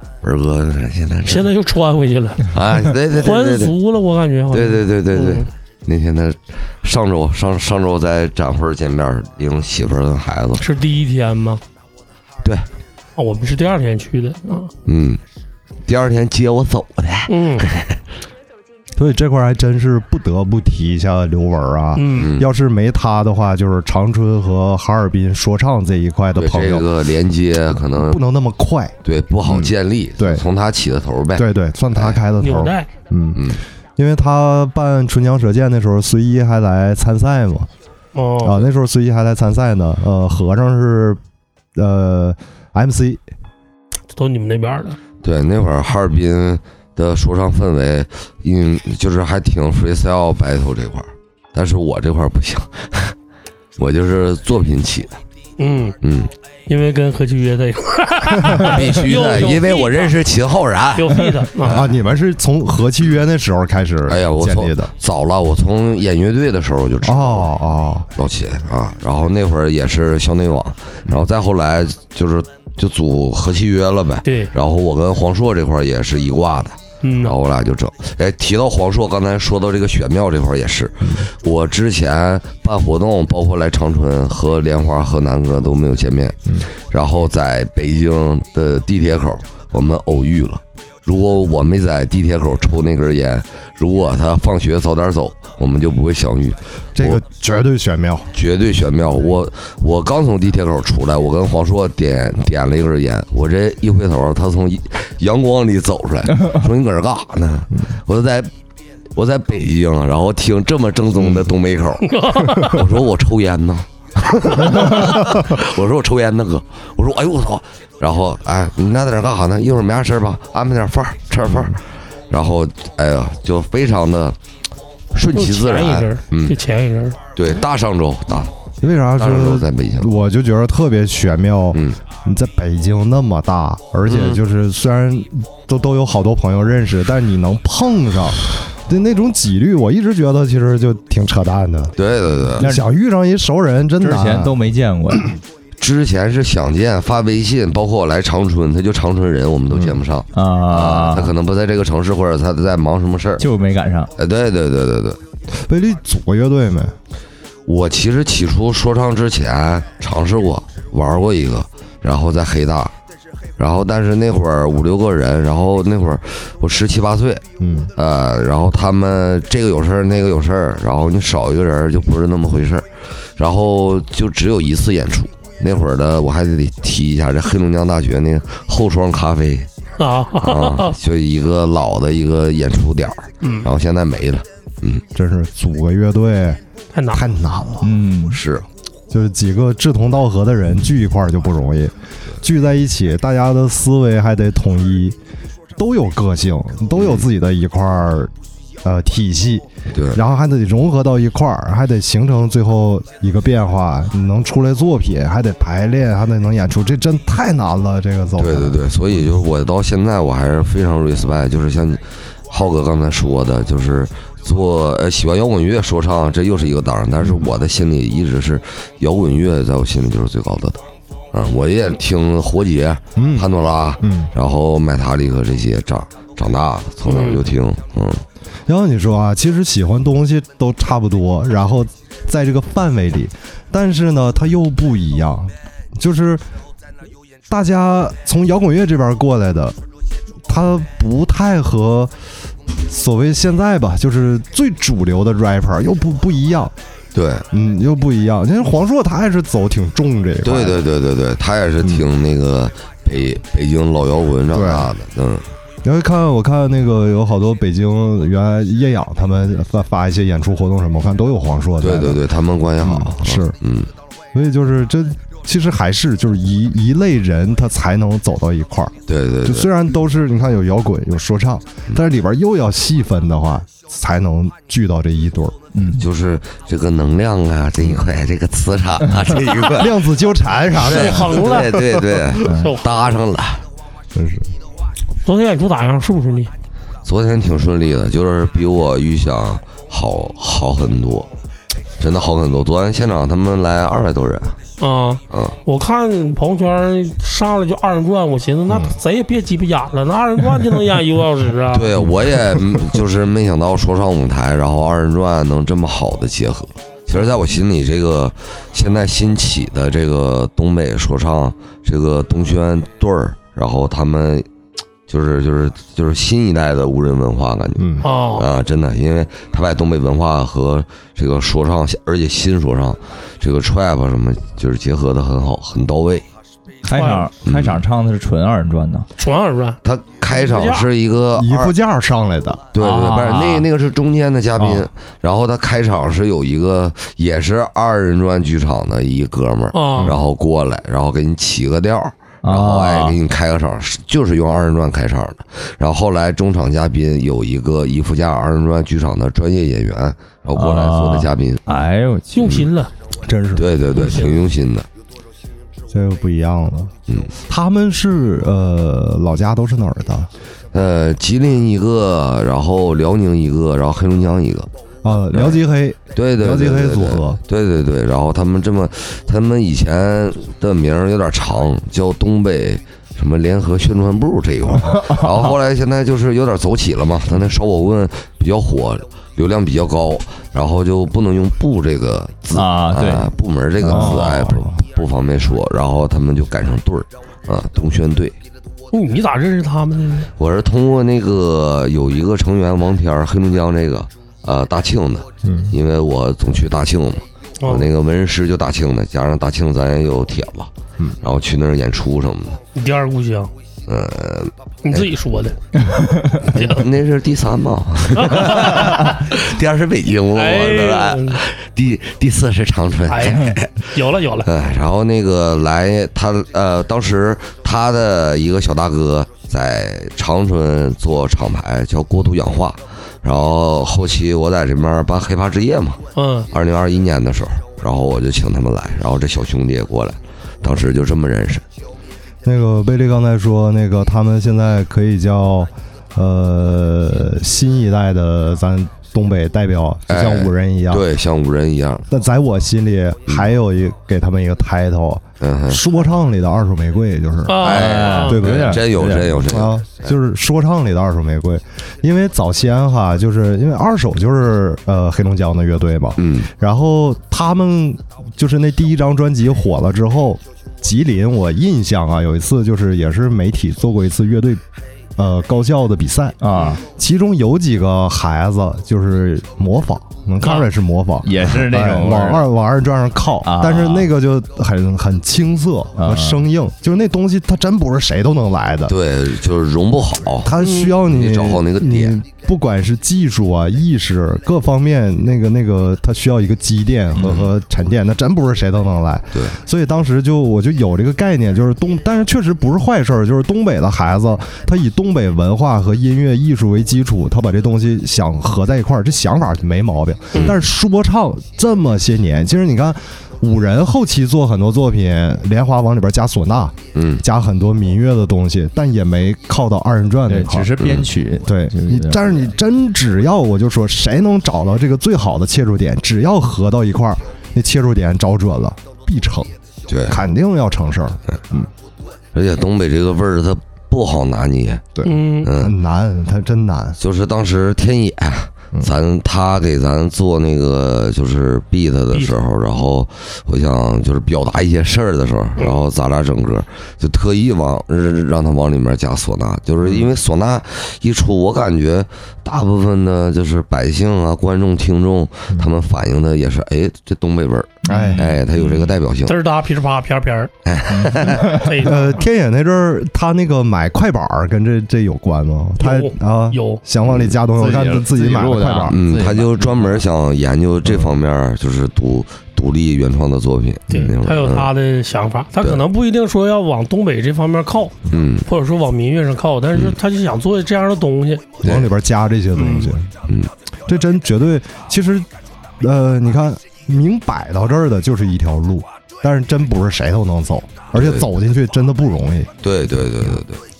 文哥现在现在又穿回去了，啊，对对对还对对俗了，我感觉好像，对对对对对哦嗯。那天他上周上上周在展会儿见面，领媳妇儿跟孩子，是第一天吗？对啊，我们是第二天去的，啊嗯，第二天接我走的，嗯所以这块儿还真是不得不提一下刘文儿啊。嗯，嗯，要是没他的话，就是长春和哈尔滨说唱这一块的对朋这友个连接可能不能那么快。对不好嗯建立，对从他起的头呗，对对，算他开的头纽儿。带，嗯，哎嗯，因为他办唇枪舌剑的时候，随一还来参赛嘛。啊嗯哦，，那时候随一还来参赛呢。呃，和尚是呃 MC，都你们那边儿的，对，那会儿哈尔滨的说唱氛围，嗯，就是还挺 freestyle battle 这块儿，但是我这块儿不行， 我就是作品起的，嗯， 嗯，因为跟何其约在一块儿，必须的，有有因为我 beat 认识秦昊然，有 fit 啊，啊，你们是从和契约那时候开始哎呀我建操立的。早了，我从演乐队的时候我就知道了哦哦，老秦啊，然后那会儿也是校内网，然后再后来就是就组合契约了呗。对，然后我跟黄硕这块儿也是一挂的，嗯然后我俩就整。哎，提到黄硕，刚才说到这个玄妙这块儿也是，我之前办活动，包括来长春和莲花和南哥都没有见面，然后在北京的地铁口我们偶遇了。如果我没在地铁口抽那根烟，如果他放学早点走，我们就不会相遇。这我个绝对玄妙。绝对玄妙。我我刚从地铁口出来，我跟黄硕点点了一根烟，我这一回头，他从一阳光里走出 来，说你搁这干啥呢？嗯我说在。我在北京，啊然后听这么正宗的嗯东 北口，我说我抽烟呢，我说我抽烟呢哥，我说哎呦我操，然后哎你那在这干啥呢？一会儿没啥事儿吧，安排点饭儿吃点饭嗯儿，然后哎呀就非常的顺就其自前一阵然儿，嗯就，前一阵儿，对，大上周大为啥大上周是在北京，我就觉得特别玄妙。嗯，你在北京那么大，而嗯且就是虽然都都有好多朋友认识，但你能碰上的那种几率，我一直觉得其实就挺扯淡的。对对对，你想遇上一熟人，真啊之难。前都没见过，之前是想见发微信，包括我来长春，他就长春人，我们都见不上、啊他，可能不在这个城市，或者他在忙什么事儿。就没赶上。哎，对对对对对，贝利组过乐队没？我其实起初说唱之前尝试过玩过一个，然后在黑大，然后但是那会儿五六个人，然后那会儿我十七八岁，嗯，呃，然后他们这个有事儿，那个有事儿，然后你少一个人儿就不是那么回事儿，然后就只有一次演出。那会儿的我还得提一下，这黑龙江大学那个后窗咖啡，啊啊，，就一个老的一个演出点儿，嗯然后现在没了，真是组个乐队太难了。太难了，嗯，是就是几个志同道合的人聚一块儿就不容易，聚在一起，大家的思维还得统一，都有个性，都有自己的一块儿呃体系，对，然后还得融合到一块儿，还得形成最后一个变化，你能出来作品，还得排练，还得能演出，这真太难了，这个走。对对，对，所以就是我到现在我还是非常 respect，就是像浩哥刚才说的，就是做呃喜欢摇滚乐说唱，这又是一个档儿，但是嗯我的心里一直是摇滚乐，在我心里就是最高的档儿。啊，我也听活结、嗯潘多拉，嗯，然后麦塔利克这些长长大的，从小就听，嗯，然后你说啊，其实喜欢东西都差不多，然后在这个范围里，但是呢，它又不一样，就是大家从摇滚乐这边过来的，它不太和所谓现在吧，就是最主流的 rapper 又不不一样，对，嗯，又不一样。因为黄硕他还是走挺重这一块，对，对对对对，他也是嗯听那个北、北京老摇滚长大的，嗯，因为看我看那个有好多北京原来夜养他们发发一些演出活动什么，我看都有黄硕在对的。对对，他们关系好，嗯是，嗯，所以就是这，其实还是就是一一类人，他才能走到一块儿。对对就对，嗯虽然都是你看有摇滚有说唱，但是里边又要细分的话，才能聚到这一堆儿。，就是这个能量啊这一 块，这个磁场啊这一块 量子纠缠啥的，对横了对对对，受搭上了。真是昨天演出咋样？顺不顺利？昨天挺顺利的，就是比我预想好好很多，真的好很多。昨天现场他们来二百多人，啊，嗯，我看朋友圈上来就二人转，我寻思那谁也别鸡巴演了，那二人转就能演一个多小时啊。嗯对我也嗯就是没想到说唱舞台，然后二人转能这么好的结合。其实，在我心里，这个现在新起的这个东北说唱这个东轩队儿，然后他们就是就是就是新一代的无人文化感觉。嗯，啊，啊，真的，因为他把东北文化和这个说唱，而且新说唱，这个 trap 什么，就是结合的很好，很到位。开场嗯开场唱的是纯二人转的，纯二人转他开场是一个一二副架上来的，对对，啊不是那那个是中间的嘉宾啊，然后他开场是有一个也是二人转剧场的一哥们儿，啊然后过来，然后给你起个调儿，然后哎啊给你开个场，是就是用二人转开场的。然后后来中场嘉宾有一个伊夫加尔二人转剧场的专业演员，然后过啊来做的嘉宾。哎呦我去，用心了，真是对对对，挺用心的。这又不一样了。嗯，他们是呃老家都是哪儿的？啊呃，吉林一个，然后辽宁一个，然后黑龙江一个。啊，辽吉黑，对对辽对吉黑对组对。合，对对对，然后他们这么，他们以前的名儿有点长，叫东北什么联合宣传部这一块儿，然后后来现在就是有点走起了嘛，他那烧火棍比较火，流量比较高，然后就不能用“部”这个字啊对哎部门这个字哦哎不不方便说，然后他们就改成队儿啊，东轩队。哦你咋认识他们的呢？我是通过那个有一个成员王天儿，黑龙江这个呃大庆的，嗯因为我总去大庆嘛，哦我那个文人师就大庆的，加上大庆咱也有帖子，嗯然后去那儿演出什么的，你第二故乡，呃，哎你自己说的。那是第三吧，第二是北京，我哎我，第第四是长 春，哎呀，有了 有了，哎，然后那个来他呃，当时他的一个小大哥在长春做厂牌，叫国土氧化。然后后期我在这边办黑怕之夜嘛，嗯，二零二一年的时候，然后我就请他们来，然后这小兄弟也过来，当时就这么认识。那个贝利刚才说，那个他们现在可以叫呃新一代的咱东北代表，就像五人一样。。哎对，像五人一样，那在我心里还有一给他们一个 title，嗯哼，说唱里的二手玫瑰就是啊哎，对吧有点真有真有真有，啊，就是说唱里的二手玫瑰。因为早先哈，就是因为二手就是呃黑龙江的乐队嘛，嗯，然后他们就是那第一张专辑火了之后，吉林我印象啊，有一次就是也是媒体做过一次乐队，呃高校的比赛，啊其中有几个孩子就是模仿，嗯，Carry 是模仿，也是那哎种味往儿二往二人转上靠啊，但是那个就很很青涩和生硬，就是那东西它真不是谁都能来的，对，就是融不好。它需要你嗯你找好那个点，你不管是技术啊、意识各方面，那个那个，它需要一个积淀和嗯和沉淀，那真不是谁都能来。对，所以当时就我就有这个概念，就是东，但是确实不是坏事儿，就是东北的孩子，他以东北文化和音乐艺术为基础，他把这东西想合在一块儿，这想法没毛病。但是说唱这么些年，其实你看。五人后期做很多作品，《莲花》往里边加唢呐，嗯，加很多民乐的东西，但也没靠到二人转那对，块儿只。是编曲，对就是你，但是你真只要我就说，谁能找到这个最好的切入点，只要合到一块儿，那切入点找准了，必成，对，肯定要成事儿，而且东北这个味儿它不好拿捏，嗯嗯，很难，它真难。就是当时天野，啊咱他给咱做那个就是 beat 的时候，然后我想就是表达一些事儿的时候，然后咱俩整歌就特意往让让他往里面加唢呐，就是因为唢呐一出，我感觉大部分的就是百姓啊、观众、听众，他们反映的也是，哎，这东北味儿，哎哎，它有这个代表性嘚，儿哒噼里啪啦啪啦 啪啦，这一段呃，天野那阵儿他那个买快板儿跟这这有关吗？他有啊，有想往里加东西，我看他自自己己买的录快板的啊儿。嗯自，己他就专门想研究这方面，就是独独立原创的作品，对那，会儿嗯他有他的想法，他可能不一定说要往东北这方面靠，嗯或者说往民乐上靠，但是他就想做这样的东西。对往里边加这些东西，嗯，这真绝对。其实，呃，你看，明摆到这儿的就是一条路，但是真不是谁都能走，而且对走进去真的不容易，对对对对对，